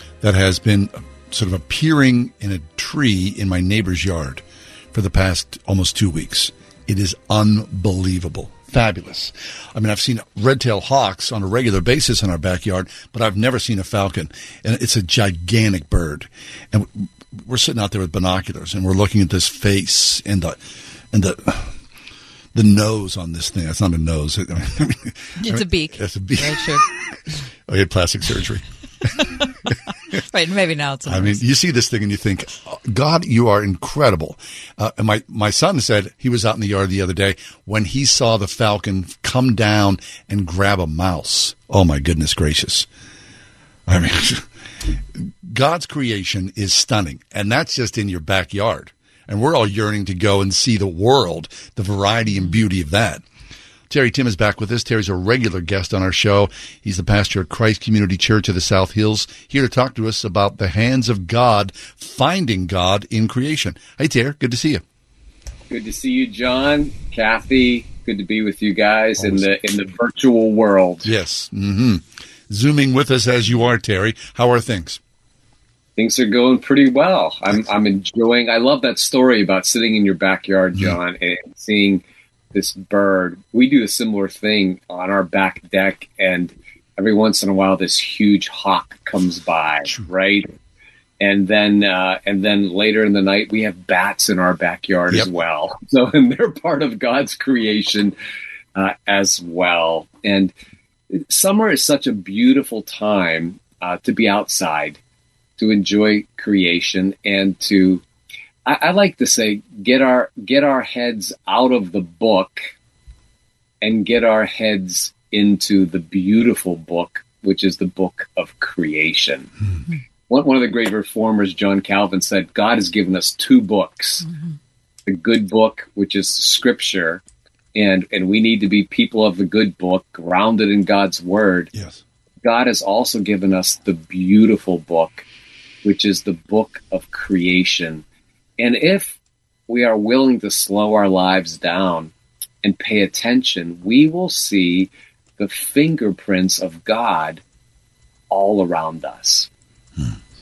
that has been sort of appearing in a tree in my neighbor's yard for the past almost two weeks. It is unbelievable. Fabulous. I mean, I've seen red-tailed hawks on a regular basis in our backyard, but I've never seen a falcon. And it's a gigantic bird. And we're sitting out there with binoculars and we're looking at this face and the, and the, the nose on this thing. It's not a nose. I mean, It's a beak. That's a beak. Right, sure. Oh, he had plastic surgery. right, maybe now it's. I mean, you see this thing and you think, "Oh, God, you are incredible. Uh, and my, my son said he was out in the yard the other day when he saw the falcon come down and grab a mouse. Oh my goodness gracious. I mean, God's creation is stunning and that's just in your backyard. And we're all yearning to go and see the world, the variety and beauty of that. Terry Timm is back with us. Terry's a regular guest on our show. He's the pastor at Christ Community Church of the South Hills, here to talk to us about the hands of God, finding God in creation. Hey, Terry, good to see you. Good to see you, John, Kathy. Good to be with you guys in the in the virtual world. Yes. hmm Zooming with us as you are, Terry. How are things? Things are going pretty well. I'm I'm enjoying. I love that story about sitting in your backyard, John, and seeing this bird. We do a similar thing on our back deck, and every once in a while, this huge hawk comes by, right? And then, uh, and then later in the night, we have bats in our backyard as well. So, and they're part of God's creation uh, as well. And summer is such a beautiful time uh, to be outside, to enjoy creation, and to I, I like to say get our get our heads out of the book and get our heads into the beautiful book, which is the book of creation. Hmm. One, one of the great reformers, John Calvin, said God has given us two books: the good book, which is Scripture, and and we need to be people of the good book, grounded in God's Word. Yes. God has also given us the beautiful book, which is the book of creation. And if we are willing to slow our lives down and pay attention, we will see the fingerprints of God all around us. Hmm.